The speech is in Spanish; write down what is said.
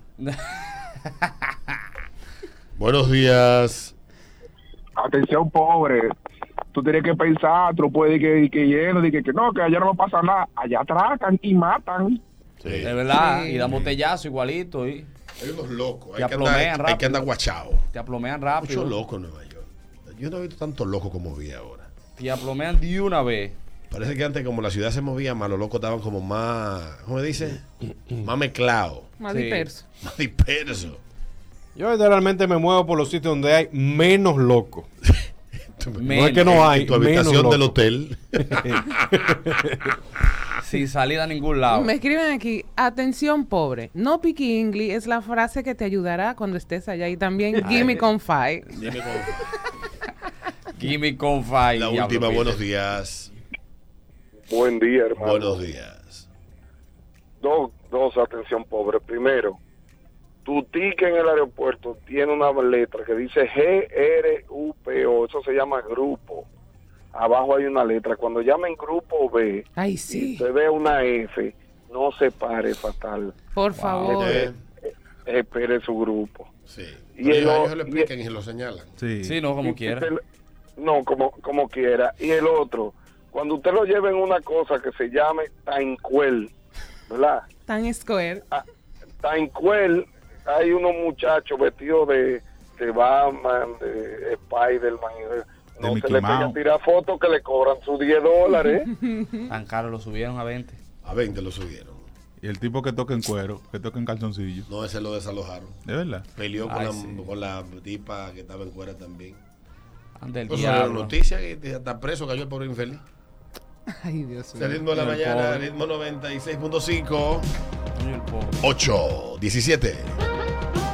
Buenos días. Atención, pobre. Tú tienes que pensar, tú no puedes decir que, que lleno, de que, que no, que allá no va a pasar nada. Allá atracan y matan. De verdad, Sí. y dan botellazo igualito. Y Eh, Hay unos locos, hay Te que, andar, aplomean hay que andar rápido. guachao. te aplomean rápido. Mucho loco en Nueva York. Yo no he visto tantos locos como vi ahora. Te aplomean de una vez. Parece que antes, como la ciudad se movía más, los locos estaban como más. ¿Cómo se dice? Más mezclados. Más disperso. Más dispersos. Yo generalmente me muevo por los sitios donde hay menos locos. No es que En- no hay. En tu habitación menos del locos. hotel. Sin salida a ningún lado. Me escriben aquí, atención pobre, no piqui ingli es la frase que te ayudará cuando estés allá y también Ay. gimme con five. Gimme confide. La diablo, última, Peter. buenos días. Buen día, hermano. Buenos días. Dos, dos, atención, pobre. Primero, tu ticket en el aeropuerto tiene una letra que dice G-R-U-P-O. Eso se llama grupo. Abajo hay una letra. Cuando llamen grupo B, Ay, sí. y usted ve una F, no se pare, fatal. Por favor. Espere, espere su grupo. Eh, Sí. Y el, ellos, o- ellos lo explican y se lo señalan. Sí. no, como Y- y quiera. se le- no, como, como quiera. Y el otro, cuando usted lo lleve en una cosa que se llame Tancuel, ¿verdad? Tan square. Tancuel, hay unos muchachos vestidos de, de Batman, de Spider-Man. y de- No se Mickey le pega Mouse. tirar fotos que le cobran sus 10 dólares. Tan caro lo subieron a 20. A 20 lo subieron. Y el tipo que toca en cuero, que toca en calzoncillo. No, ese lo desalojaron. ¿De verdad? Peleó con, Ay, la, sí. con la tipa que estaba en cuera también. Anda el Pues salieron diablo. noticias que hasta preso cayó el pobre infeliz. Ay, Dios mío. Saliendo de la El mañana, pobre. ritmo 96.5. Ay, el pobre. 8, 17.